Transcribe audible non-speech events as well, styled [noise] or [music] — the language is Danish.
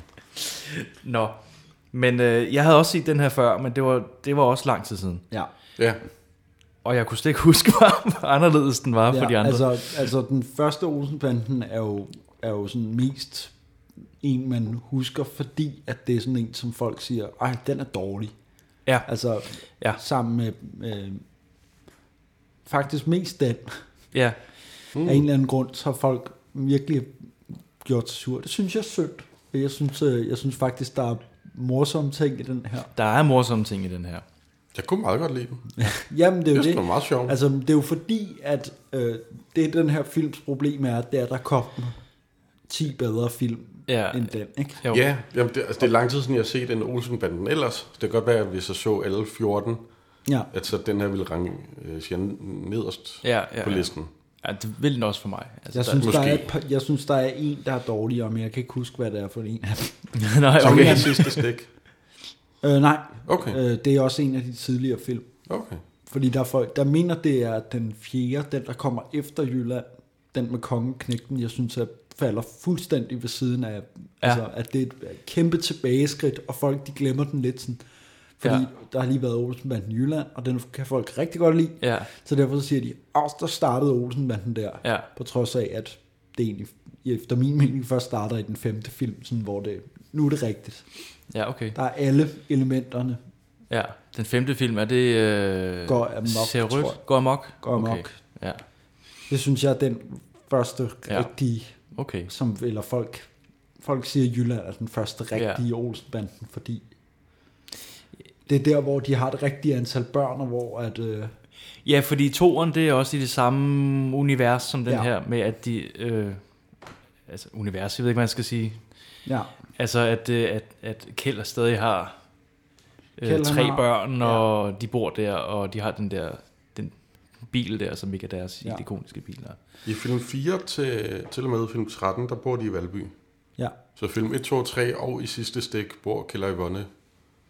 Nå, men øh, jeg havde også set den her før, men det var, det var også lang tid siden. Ja, Ja, Og jeg kunne slet ikke [laughs] huske, hvor anderledes den var ja, for de ja andre. Altså, altså, altså den første Olsenbanden er jo, er jo sådan mest en, man husker, fordi at det er sådan en, som folk siger, ej, den er dårlig. ja, Altså, Ja. ja. sammen med øh, faktisk mest den. ja, Mm. Af en eller anden grund, så har folk virkelig gjort sig sur. Det synes jeg er synd. For Jeg synes, øh, jeg synes faktisk, der er morsomme ting i den her. der er morsomme ting i den her. Jeg kunne meget godt lide den. Jamen, det er jo Det er det. sgu meget sjovt. Altså, det er jo fordi, at øh, det den her films problem er, det er, at der kom 10 bedre film Ja. end den. Ikke? Jo. Ja, jamen det, altså, det er lang tid siden, jeg har set en Olsenbanden ellers. Det kan godt være, at hvis jeg så alle 14, Ja. at så den her ville range øh, siger jeg, nederst Ja, ja, på ja. listen. ja, det vil den også for mig. Altså, [laughs] Jeg synes, der er, måske. et par, jeg synes, der er en, der er dårligere, men jeg kan ikke huske, hvad det er for en. der... Nej, Som okay. det sidste stik. øh, nej, Okay. øh, det er også en af de tidligere film. Okay. Fordi der er folk, der mener, det er den fjerde, den der kommer efter Jylland, den med kongeknægten, jeg synes, at falder fuldstændig ved siden af, ja. altså, at det er et kæmpe tilbageskridt, og folk de glemmer den lidt sådan, fordi Ja. ja. der har lige været Olsenbanden i Jylland, og den kan folk rigtig godt lide, Ja. så derfor så siger de, at der startede Olsenbanden der, Ja. på trods af, at det egentlig, efter min mening, først starter i den femte film, sådan, hvor det, nu er det rigtigt. Ja, okay. Der er alle elementerne, Ja. Den femte film, er det... Øh... Går amok, Ser tror rødt? jeg. Går amok? Går amok. Okay. Ja, det synes jeg er den første Ja. rigtige okay. som, eller folk, folk siger, at Jylland er den første rigtige ja. Olsenbanden, fordi det er der, hvor de har et rigtigt antal børn, og hvor at, øh, Ja, fordi toren, det er også i det samme univers som den ja. Ja. her, med at de... Øh... Altså, univers, jeg ved ikke, hvad man skal sige. ja, Altså, at, øh, at, at Kjeld stadig har øh, Kjeld, han tre har- børn, og de bor der, og de har den der den bil der, som ikke er deres ja. Ja. ikoniske biler. I film 4 til, til og med film 13, der bor de i Valby. ja. Så film 1, 2 og 3 og i sidste stik bor Killer Yvonne